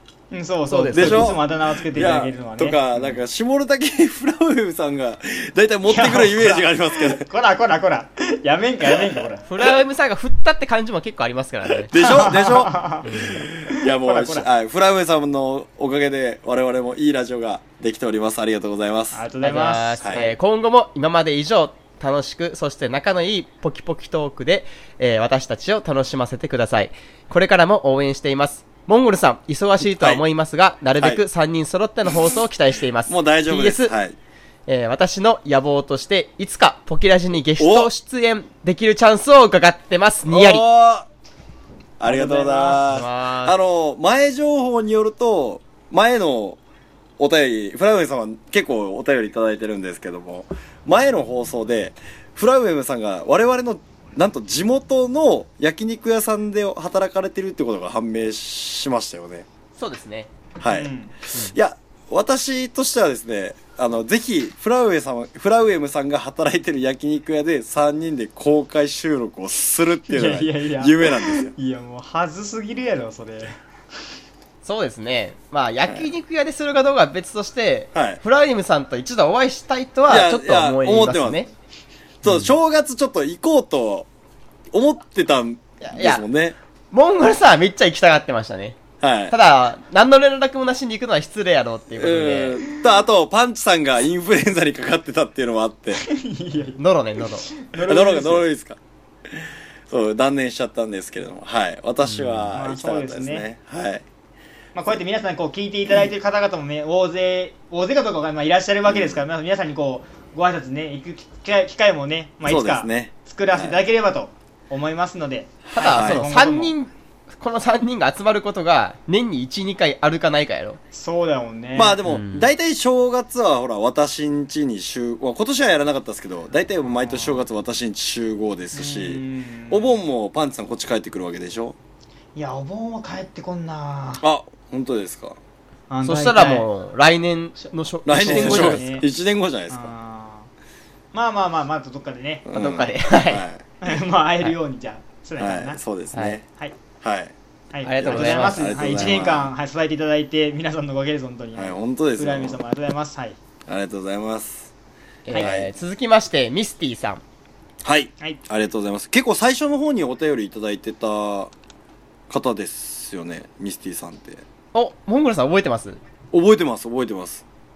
うん、そうそそううでですす。でしょいつもあだ名をつけていただけるのはね。とか、なんか、下ネタ系フラウエムさんが、だいたい持ってくるイメージがありますけど。こらこらこら。やめんかやめんか、こら。フラウエムさんが振ったって感じも結構ありますからね。でし ょでしょいや、もう、ほらほらはいフラウエムさんのおかげで、我々もいいラジオができております。ありがとうございまあすり。がとうございます。はいえー今後も今まで以上楽しく、そして仲のいいポキポキトークで、えー私たちを楽しませてください。これからも応援しています。モンゴルさん、忙しいとは思いますが、なるべくはい3人揃っての放送を期待しています。もう大丈夫です。 PS はい。えー私の野望として、いつかポキラジにゲスト出演できるチャンスを伺ってます。にやり。おはーありがとうございます。ああの、前情報によると、前のお便り、フラウエムさんは結構お便りいただいてるんですけども、前の放送で、フラウエムさんが我々の、なんと地元の焼肉屋さんで働かれてるってことが判明しましたよね。そうですね。はい。ういんや、私としてはですね、あの、ぜひ、フラウエムさん、フラウエムさんが働いてる焼肉屋で3人で公開収録をするっていうのいやいやいやが夢なんですよ。いや、もう、はずすぎるやろ、それ。そうですね。まあ、焼肉屋でするかどうかは別として、はいフラウニムさんと一度お会いしたいといやは、ちょっと思いや思いってまますねす。そう、正月ちょっと行こうと思ってたんですもんね。モンゴルさんはめっちゃ行きたがってましたね。はい。ただ、何の連絡もなしに行くのは失礼やろうっていううことで、ん。と、あと、パンチさんがインフルエンザにかかってたっていうのもあ って。いやいや、ノロね、ノノロ。ロ が、ノロですか。そう、断念しちゃったんですけれども。はい。私はうん行きたかったですね。はい。まあ、こうやって皆さんこう聞いていただいている方々もね、大勢、大勢かどうかがまあいらっしゃるわけですから、まあ皆さんにこう、ご挨拶ね、行く機会機会もね、まあ、いそうつですかね。作らせていただければと思いますので、たはだ、いそのはい3人、この3人が集まることが、年に1、2回あるかないかやろ。そうだもんね。まあでもう、ん大体正月はほら、私ん家に集、まあ今年はやらなかったですけど、大体毎年正月私ん家集合ですうし、んお盆もパンチさんこっち帰ってくるわけでしょいや、お盆は帰ってこんなあ、本当ですか。そしたらもう、来年のしょ来年の正一月年後ね1年後じゃないうですか。あーまあまあまあ、まずどっかでね、じゃないですかどっかで。うんはい。はまあ会えるようにじゃあ、そうだからな はい、そうですはねい。はいはい。はい、ありがとうございますありがとうござありがとうございいはますい、1年間、はい、支えていただいて、皆さんのおかげです、本当に。はい、本当ですよ。浦あ上り様、ありがとうございます。はい。がとうございます。えはーい続きまして、ミスティさん。はい。はい。ありがとうございます。結構最初の方にお便りいただいてた方ですよね、ミスティさんって。お、モンゴルさん覚えてます覚えてます、覚えてます。